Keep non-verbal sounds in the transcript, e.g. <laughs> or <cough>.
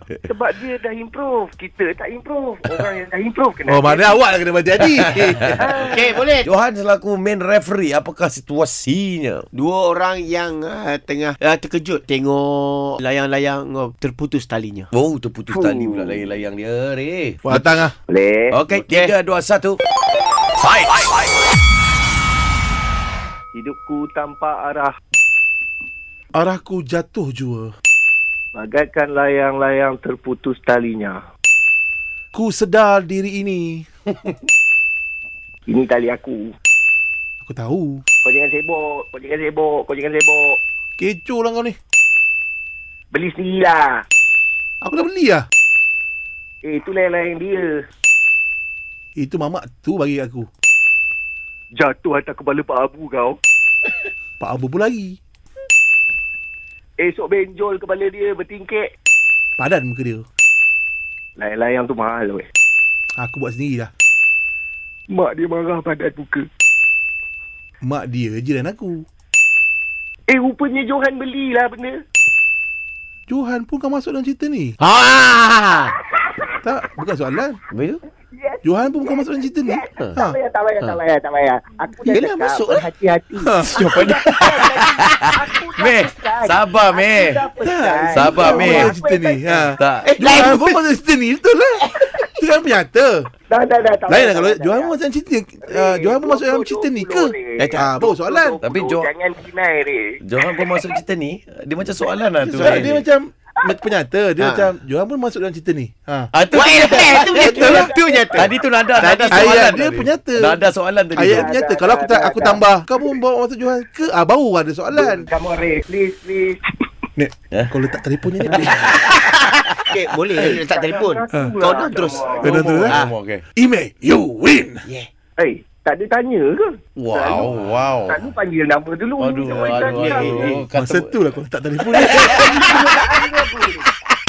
Sebab dia dah improve. Kita tak improve. Orang yang dah improve kena <laughs> Oh, mana awak lah kena <laughs> berhati-hati. Okey, boleh. Johan selaku main referee Apakah situasinya Dua orang yang uh, tengah uh, terkejut tengok layang-layang uh, terputus talinya. Oh terputus Fuh. tadi pula layang-layang dia Ray Batang ah. Boleh. Okey Okey. 3, 2, 1 Hidupku tanpa arah. Arahku jatuh jua. Bagaikan layang-layang terputus talinya. Ku sedar diri ini. Ini tali aku. Aku tahu. Kau jangan sibuk. Kau jangan sibuk. Kau jangan sibuk. Kecoh lah kau ni. Beli sendirilah. Aku dah beli lah. Eh, itu layang-layang dia. Itu mamak tu bagi aku. Jatuh atas kepala Pak Abu kau. Pak Abu pun lagi. Esok benjol kepala dia bertingkek. Padan muka dia. Layang-layang tu mahal weh. Aku buat sendirilah. Mak dia marah padat muka. Mak dia jiran aku. Eh, rupanya Johan belilah benda. Johan pun kau masuk dalam cerita ni. Ha! Tak, bukan soalan. Habis tu Johan pun kau masuk dalam cerita ni. Ha. payah, tak payah, tak payah, tak payah. Aku dah Yelah, cakap masuk lah. berhati-hati. <laughs> Ha. Jawapan dia. aku dah Meh, pesan. sabar, Meh. Aku dah pesan. Sabar, Kau Meh. apa Masuk cerita yang ni. tak- Ha. Tak Eh, Johan pun masuk cerita ni. Betul lah. Itu kan penyata. Dah, dah, dah. tak Lain payah, lah kalau tak payah, tak Johan pun payah. masuk dalam cerita. Uh, Johan pun masuk dalam cerita ni ke? Reh. Eh, Ah, baru soalan. Tapi Joh Jo- Jangan deny, Reh. Johan pun masuk cerita ni Dia macam soalan lah tu Soalan Ray. dia macam macam penyata. Dia Ha. macam Johan pun masuk dalam cerita ni. Ha. Ah, tu Wah, eh, <laughs> tu punya Betul lah. tu punya tu. Tadi tu nada Nada soalan Ayat dia penyata. Nada soalan tadi Ayat tu. dia penyata. Dah, Kalau dah, aku tak dah, aku dah. tambah, kamu bawa masuk Johan ke? Ah baru ada soalan. Come on, Reh. Please, please. Nek, Eh? kau letak teleponnya ni. Okey, eh, boleh. Dia letak telefon. Ha. Satu Kau lah, dah terus. come Kau on. dah terus eh? Ah, okey. Email, you win. Eh, tak ada tanya ke? Wow Wow Tak ada panggil nama dulu. Oh. Aduh Tak boleh Aduh tanya. Eh, Aduh Masa Kata- tu lah kau letak telefon ni.